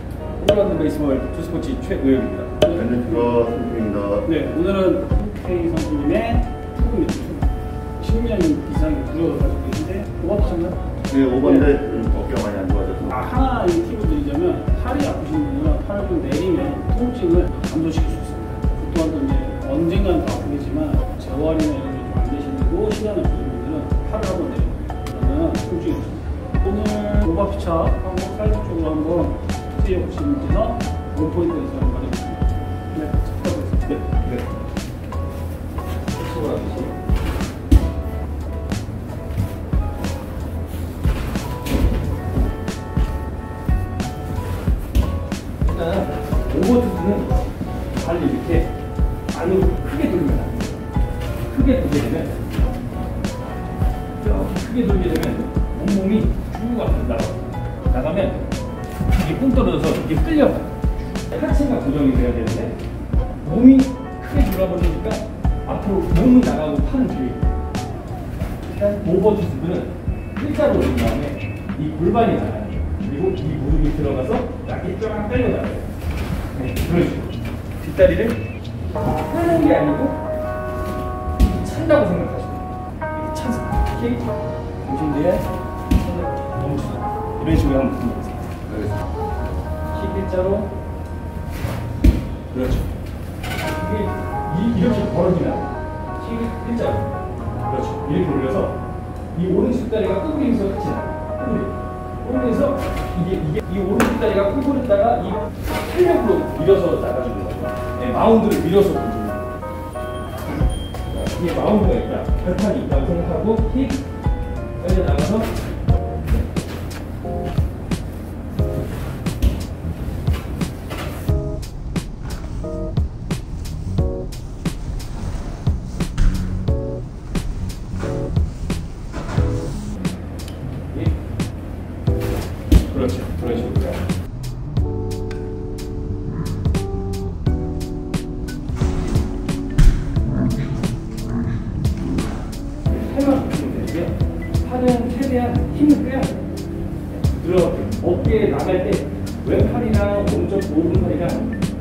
홈런드 베이스볼 투스코치 최우혁입니다. 안녕하십니까 손님입니다. 네, 오늘은 K 선수님의 투구입니다. 투구. 10년 이상 구력을 가지고 계신데 고맙셨나요? 네, 5번대 어깨가 많이 안 좋아져서 아, 하나 이 팁을 드리자면 팔이 아프신 분은 팔을 좀 내리면 통증을 감소시킬 수 있습니다. 보통 또 이제 언젠가는 더 아프겠지만 재활이나 이런 게 좀 안 되시고 시간을 주 팔을 한번 내리면 그러면 통증이. 오늘 오바피차 한번 사이드 쪽으로 한번 트리에 보시면서 원포인트에서 한번 가져보겠습니다. 네, 부탁드리겠습니다. 네. 네. 수고하셨습니다. 일단 오버투스는 발을 이렇게 안으로 크게 돌리면 안 돼요. 크게 이렇게 크게 돌게 되면 온몸이 쭉 앞으로 나가 나가면 이게 뿡 떨어져서 이게 끌려가요. 하체가 고정이 돼야 되는데 몸이 크게 돌아버리니까 앞으로 몸은 나가고 팔은 뒤에. 일단 오버 투스들은 일자로 올린 다음에 이 골반이 나가요. 그리고 이 무릎이 들어가서 약이 쫙 빨려 나가요. 네, 그런 식으로. 뒷다리를 펴는 게 아니고 찬다고 생각하시면 돼요. 중심 뒤에. 이런 식으로 한번 붙여보세요. 킥 일자로 그렇죠. 이게 이, 이렇게 벌어지면 킥 일자로 그렇죠. 이렇게 올려서 이 오른쪽 다리가 같이 나가요. 구부리. 구부리면서 이게 이게 이 오른쪽 다리가 구부렸다가 이 탄력으로 밀어서 나가주는 거죠. 네, 마운드를 밀어서 이게 마운드가 있다. 결판이 있다고 생각하고 킥 빨려 나가서 들어 어깨에 나갈 때 왼팔이랑 오른쪽 오른팔이랑